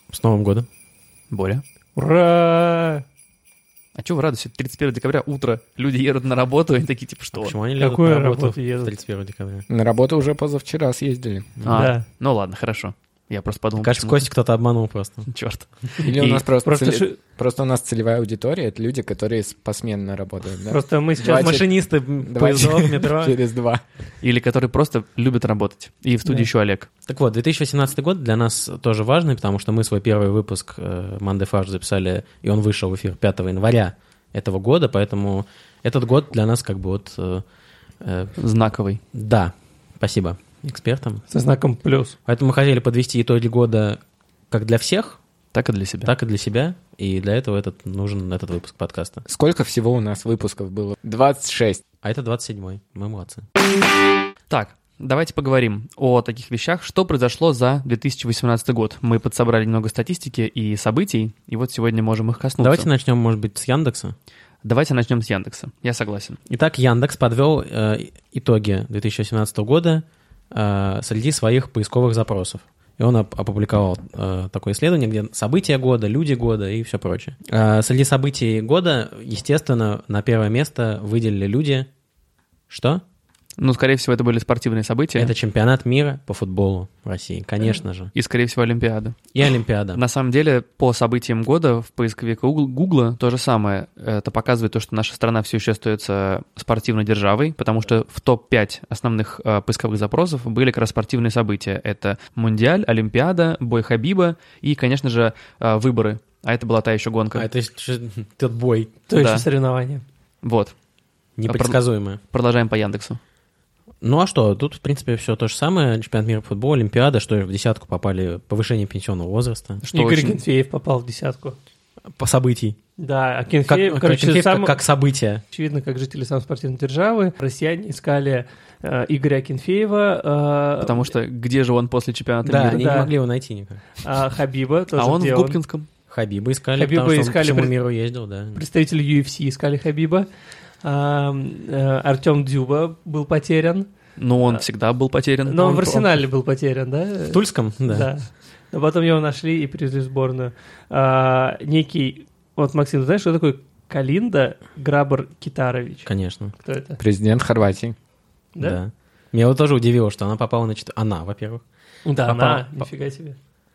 С Новым годом. Боря. Ура! А чего вы радуетесь? 31 декабря утро, люди едут на работу, и они такие, типа, что? А Почему они лезут Какую на работу работу едут? 31 декабря? На работу уже позавчера съездили. А, Да. Ну ладно, хорошо. Я просто подумал, Кажется, Костя кто-то обманул просто. Черт. Или у И нас просто, Просто, цели- ши- просто у нас целевая аудитория это люди, которые с- посменно работают. да? просто мы сейчас... Давайте- Машинисты м, Давайте поездов, метро. Через два. Или которые просто любят работать. И в студии Да. еще Олег. Так вот, 2018 год для нас тоже важный, потому что мы свой первый выпуск э, «Манды Фарш» записали, и он вышел в эфир 5 января этого года, поэтому этот год для нас как бы вот... э, э, Знаковый. Да, спасибо экспертам. Со знаком плюс. Поэтому мы хотели подвести итоги года как для всех, Так и для себя. так и для себя, и для этого этот, нужен этот выпуск подкаста. Сколько всего у нас выпусков было? 26. А это 27-й, мы молодцы. Так, давайте поговорим о таких вещах, что произошло за 2018 год. Мы подсобрали немного статистики и событий, и вот сегодня можем их коснуться. Давайте начнем, может быть, с Яндекса. Давайте начнем с Яндекса. Я согласен. Итак, Яндекс подвел э, итоги 2018 года э, среди своих поисковых запросов. И он оп- опубликовал э, такое исследование, где события года, люди года и все прочее. Э, среди событий года, естественно, на первое место выделили люди. Что? Ну, скорее всего, это были спортивные события. Это чемпионат мира по футболу в России, конечно же. И, скорее всего, Олимпиада. И Олимпиада. На самом деле, по событиям года в поисковике Гугл- Гугла то же самое. Это показывает то, что наша страна все еще остается спортивной державой, потому что в топ-5 основных э, поисковых запросов были как раз спортивные события. Это Мундиаль, Олимпиада, бой Хабиба и, конечно же, э, выборы. А это была та еще гонка. А это ещё- ещё тот бой То Да. еще соревнования. Вот. непредсказуемый. Продолжаем по Яндексу. Ну а что, тут, в принципе, все то же самое. Чемпионат мира по футболу, Олимпиада, что в десятку попали повышение пенсионного возраста. Что Игорь очень- Кенфеев попал в десятку. По событий. Да, а Как, Кенфеев, как- короче, Кенфеев как- сам- как событие. очевидно, как жители самой спортивной державы, россияне искали э, Игоря Кенфеева, э, Потому что где же он после чемпионата Да, мира? они да. не могли его найти никак. а Хабиба тоже. А он где в Губкинском. Хабиба искали, Хабиба потому что он искали по всему пред- миру ездил, да. Представители UFC искали Хабиба. Артем Дюба был потерян. Ну, он Да. всегда был потерян. Но он, Он- в он- арсенале был потерян, да? В Тульском, да. Да. Но потом его нашли и привезли в сборную. А, некий... Вот, Максим, ты знаешь, что такое Калинда Грабар Китарович? Конечно, Кто это? Президент Хорватии. да. Да? Меня вот тоже удивило, что она попала на четвертую. Она, во-первых. Да, она. Попал- Нифига себе.